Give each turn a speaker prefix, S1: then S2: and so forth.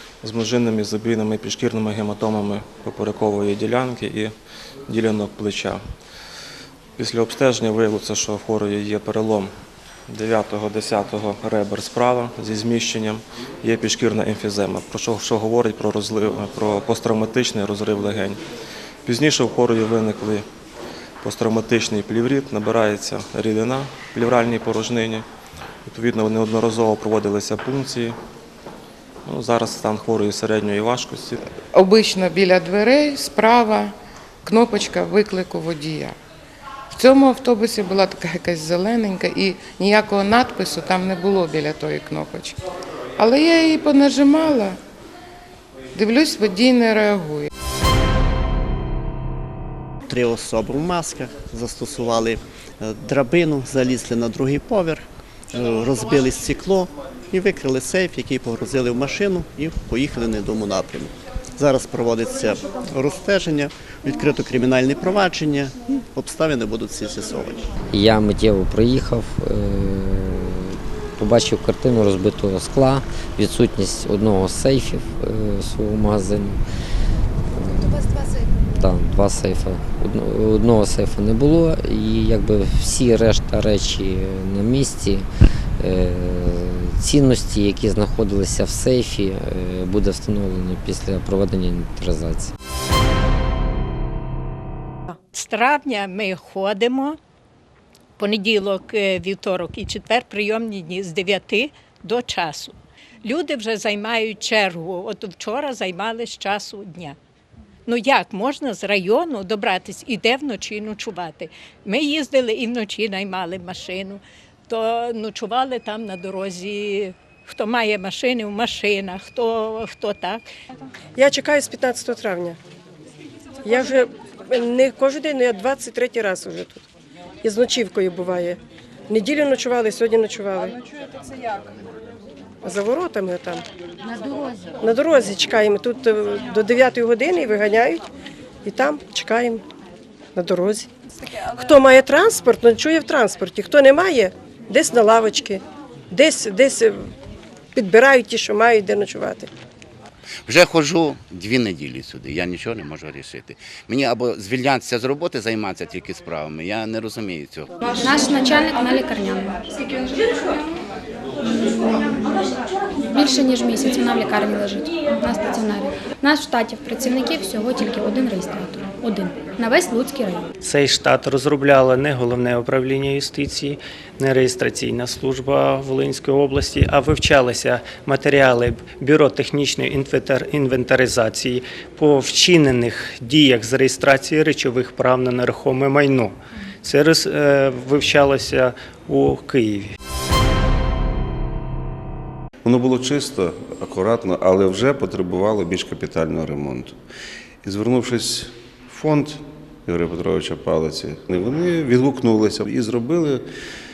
S1: з множинними забійними підшкірними гематомами поперекової ділянки і ділянок плеча. Після обстеження виявилося, що в хворої є перелом 9-10 ребер справа зі зміщенням, є підшкірна емфізема, про що, що говорить про, розлив, про посттравматичний розрив легень. Пізніше в хворої виникли посттравматичний пліврит, набирається рідина в плівральній порожнині. Відповідно, неодноразово проводилися пункції. Ну, зараз стан хворої середньої важкості.
S2: Обично біля дверей справа кнопочка виклику водія. В цьому автобусі була така якась зелененька і ніякого надпису там не було біля тої кнопочки. Але я її понажимала, дивлюсь, водій не реагує.
S3: Три особи в масках застосували е, драбину, залізли на другий поверх, е, розбили стекло і викрили сейф, який погрузили в машину і поїхали на дому напрямку. Зараз проводиться розстеження, відкрито кримінальне провадження, обставини будуть всі з'ясовані.
S4: Я миттєво приїхав, е, побачив картину розбитого скла, відсутність одного з сейфів е, свого магазину.
S5: У вас два сейфи?
S4: Так, два сейфи. Одного сейфа не було, і якби всі решта речі на місці. Е, Цінності, які знаходилися в сейфі, е, буде встановлено після проведення інвентаризації.
S6: З травня ми ходимо понеділок, е, вівторок і четвер прийомні дні з 9 до часу. Люди вже займають чергу. От вчора займали з часу дня. Ну як можна з району добратися і де вночі ночувати? Ми їздили і вночі наймали машину, то ночували там на дорозі. Хто має машини в машинах, хто, хто так.
S7: Я чекаю з 15 травня. Я вже не кожен день, я 23 раз вже тут. І з ночівкою буває. Неділю ночували, сьогодні ночували.
S5: А Ночуєте це як?
S7: За воротами там.
S5: На дорозі.
S7: На дорозі чекаємо. Тут е, до 9 години виганяють і там чекаємо на дорозі. Хто має транспорт, ночує в транспорті. Хто не має, десь на лавочки, десь, десь підбирають ті, що мають де ночувати.
S8: Вже ходжу дві неділі сюди, я нічого не можу вирішити. Мені або звільнятися з роботи, займатися тільки справами. Я не розумію цього.
S5: Наш начальник на лікарняному. Більше ніж місяць вона в лікарні лежить на стаціонарі. У нас в штаті працівників всього тільки один реєстратор. Один. На весь Луцький район.
S9: Цей штат розробляло не головне управління юстиції, не реєстраційна служба Волинської області, а вивчалися матеріали Бюро технічної інвентаризації по вчинених діях з реєстрації речових прав на нерухоме майно. Це е, вивчалося у Києві.
S10: Воно було чисто, акуратно, але вже потребувало більш капітального ремонту. І звернувшись фонд Ігоря Петровича Палиці, вони відгукнулися і зробили,